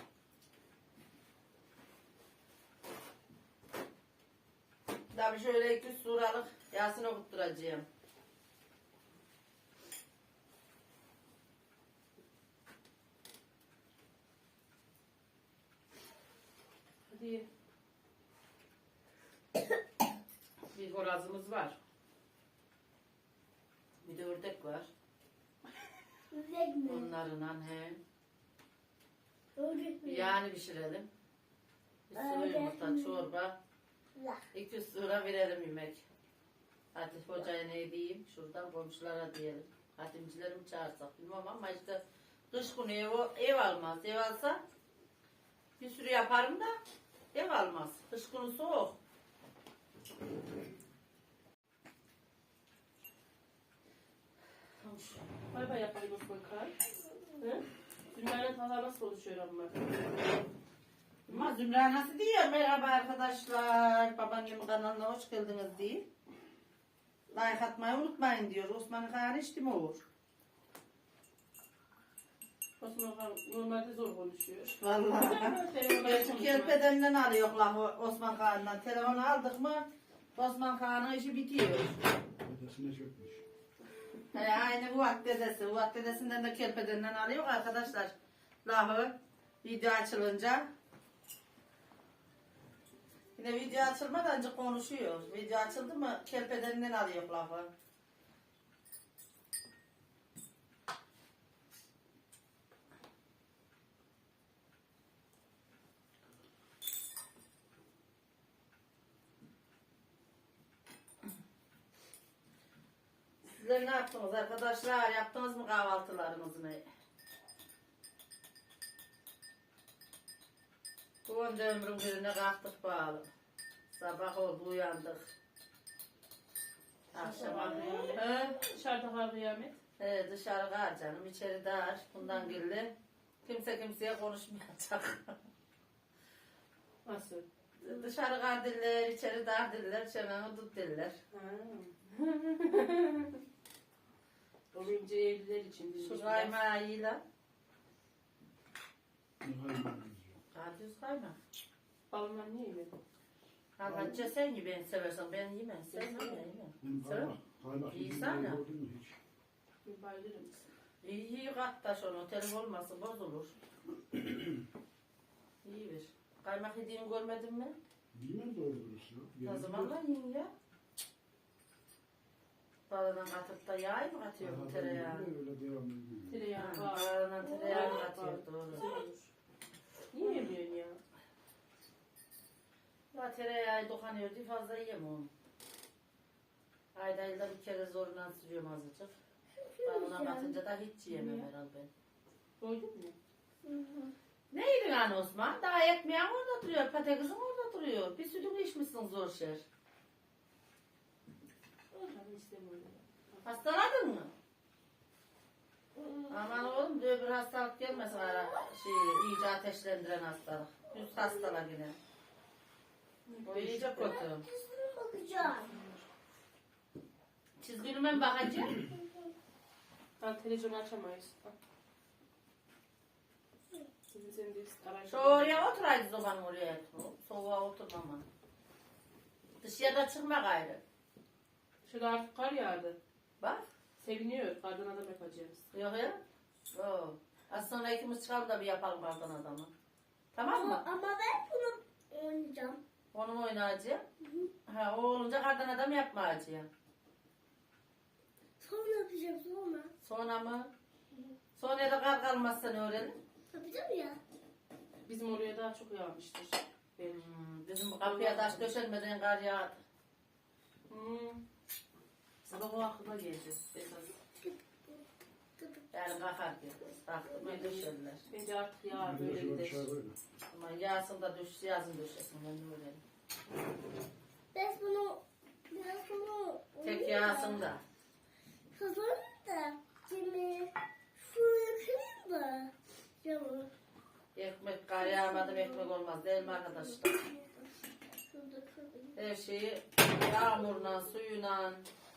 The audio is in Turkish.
Tabii şöyle 200 suralık Yasin okutturacağım. Hadi ye. Bir horazımız var. Bir de ördek var. Onlarla he. Yani pişirelim. Bir sürü yumurta, çorba. 200 sura verelim yemek. Hadi hocaya ne diyeyim? Şuradan komşulara diyelim. Hatimcilerimi çağırsak bilmem ama işte kış günü ev, ev almaz. Ev alsa bir sürü yaparım da ev almaz. Kış günü soğuk. Bay bay yapayım Osman Kağan. Hı? Zümra'yla Talha nasıl konuşuyor ama? Ama Zümra nasıl diyor? Merhaba arkadaşlar. Babaannemin kanalına hoş geldiniz diye. Like atmayı unutmayın diyor. Osman Kağan içti mi olur? Osman Kan normalde zor konuşuyor. Vallahi. Kerpedenden alıyor lafı Osman Kağan'dan. Telefonu aldık mı Osman Kağan'ın işi bitiyor. Dedesine çökmüş. He, aynı Vuvat dedesi. Vuvat dedesinden de kerpedenden alıyor arkadaşlar. Lafı video açılınca. Yine video açılmadan önce konuşuyor. Video açıldı mı kerpedeninden alıyor lafı. Sizler ne yaptınız arkadaşlar? Yaptınız mı kahvaltılarınızı? Bu önce ömrün birine kalktık bağlı. Sabah oldu uyandık. Akşama. He? Dışarıda kar kıyamet. He, dışarı kal canım, içeri dar. Bundan girdi. Kimse kimseye konuşmayacak. Nasıl? dışarı diller, içeri dar diller, çeneni tut diller. ince evliler için lan. Ne hayvan Kadüz kaymak. Balından niye mi? Hatice sen gibi beni seversen ben yemem. Sen yeme yeme. Benim Sen? kaymak. Kaymak İyi yediğini sana. gördün mü hiç? Bir bayılırım. İyi iyi kat taş onu. Telif olmasın bozulur. iyi bir. Kaymak yediğini görmedin mi? Bilmem doğru dürüst ya. Ne Yedim zaman de- lan yiyin ya? Baladan katıp da yağ mı katıyor bu Aha, tereyağı? öyle devam ediyor. Tereyağı var. Baladan tereyağı Var, katıyor var. doğru. Niye yemiyorsun ya? Ya tereyağı dokunuyor diye fazla yiyemem onu. Ayda yılda bir kere zorla sürüyorum azıcık. Balına katınca da hiç yiyemem herhalde ben. Doydun mu? Ne yedin anne Osman? Daha ekmeğin orada duruyor, patatesin orada duruyor. Bir sütünü içmişsin zor şer. Ben istemiyorum. Hastaladın mı? Aman oğlum diyor bir hastalık gelmesin ara şey iyice ateşlendiren hastalık. Düz hastalık yine. O iyice kötü. bakacağım. Çizgilime mi bakacağım? Ha televizyonu açamayız. Senin de araç. Şu oraya oraya. Soğuğa oturmama. Dışarıya da çıkma gayrı. Şurada artık kar yağdı. Bak. Seviniyor. Kardan adam yapacağız. Yok ya. Oo. Az sonra ikimiz çıkalım da bir yapalım kardan adamı. Tamam mı? Ama, ama ben bunu oynayacağım. Onu mu oynayacağım? Ha, o olunca kardan adam yapmayacağım. Sonra yapacağım sonra. Sonra mı? Sonra da kar kalmazsa ne öğrenin? Yapacağım ya. Bizim oraya daha çok yağmıştır. Benim. Hmm, bizim kapıya taş döşenmeden kar yağdı. Hmm. Sabah o aklıma geldi. Esas. Yani kalkar diyor. Kalktı mı döşerler. Bence artık de böyle gider. şey böyle. Ama yağsın da düş, yazın döşesin ben de öğrenim. Ben bunu biraz bunu Tek yağsın da. kazanım da kimi su yakayım da camı. Ekmek kar yağmadı mı ekmek olmaz değil mi arkadaşlar? Her şeyi yağmurla, suyla.